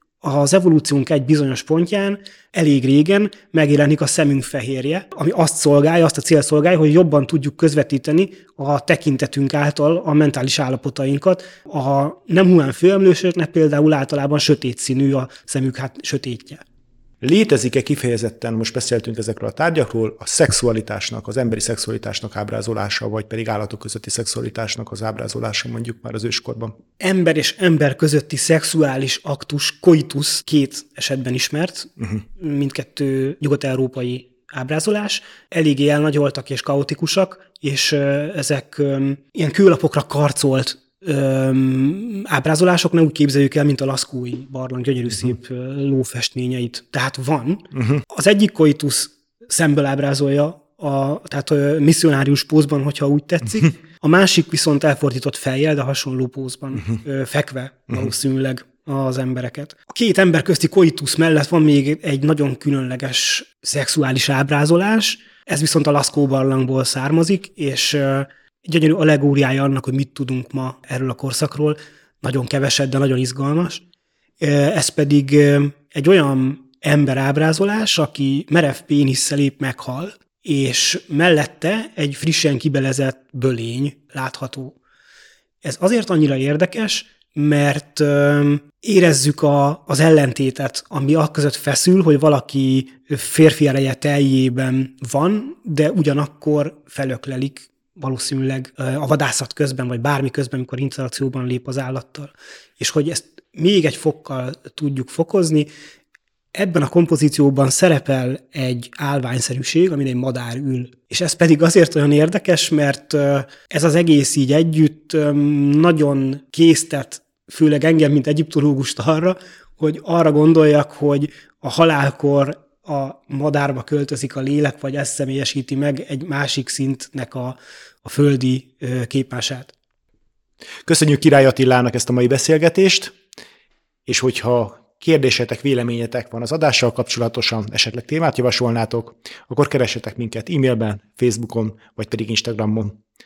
az evolúciónk egy bizonyos pontján elég régen megjelenik a szemünk fehérje, ami azt szolgálja, azt a cél szolgálja, hogy jobban tudjuk közvetíteni a tekintetünk által a mentális állapotainkat. A nem humán főemlősöknek például általában sötét színű a szemük hát sötétje. Létezik-e kifejezetten, most beszéltünk ezekről a tárgyakról, a szexualitásnak, az emberi szexualitásnak ábrázolása, vagy pedig állatok közötti szexualitásnak az ábrázolása mondjuk már az őskorban? Ember és ember közötti szexuális aktus, koitus két esetben ismert, uh-huh. mindkettő nyugat-európai ábrázolás, eléggé elnagyoltak és kaotikusak, és ezek ilyen kőlapokra karcolt öm, ábrázolások, nem úgy képzeljük el, mint a laszkói barlang gyönyörű uh-huh. szép lófestményeit. Tehát van. Uh-huh. Az egyik koitus szemből ábrázolja, a, tehát a misszionárius pózban, hogyha úgy tetszik. Uh-huh. A másik viszont elfordított fejjel, de hasonló pózban, uh-huh. fekve valószínűleg az embereket. A két ember közti koitus mellett van még egy nagyon különleges szexuális ábrázolás, ez viszont a Laszkó barlangból származik, és gyönyörű allegóriája annak, hogy mit tudunk ma erről a korszakról, nagyon keveset, de nagyon izgalmas. Ez pedig egy olyan ember ábrázolás, aki merev pénisszel épp meghal, és mellette egy frissen kibelezett bölény látható. Ez azért annyira érdekes, mert érezzük a, az ellentétet, ami között feszül, hogy valaki férfi ereje teljében van, de ugyanakkor felöklelik valószínűleg a vadászat közben, vagy bármi közben, amikor interakcióban lép az állattal. És hogy ezt még egy fokkal tudjuk fokozni, ebben a kompozícióban szerepel egy állványszerűség, amin egy madár ül. És ez pedig azért olyan érdekes, mert ez az egész így együtt nagyon késztet, főleg engem, mint egyiptológust arra, hogy arra gondoljak, hogy a halálkor a madárba költözik a lélek, vagy ezt személyesíti meg egy másik szintnek a, a földi képmását. Köszönjük Király Attilának ezt a mai beszélgetést, és hogyha kérdésetek, véleményetek van az adással kapcsolatosan, esetleg témát javasolnátok, akkor keressetek minket e-mailben, Facebookon, vagy pedig Instagramon.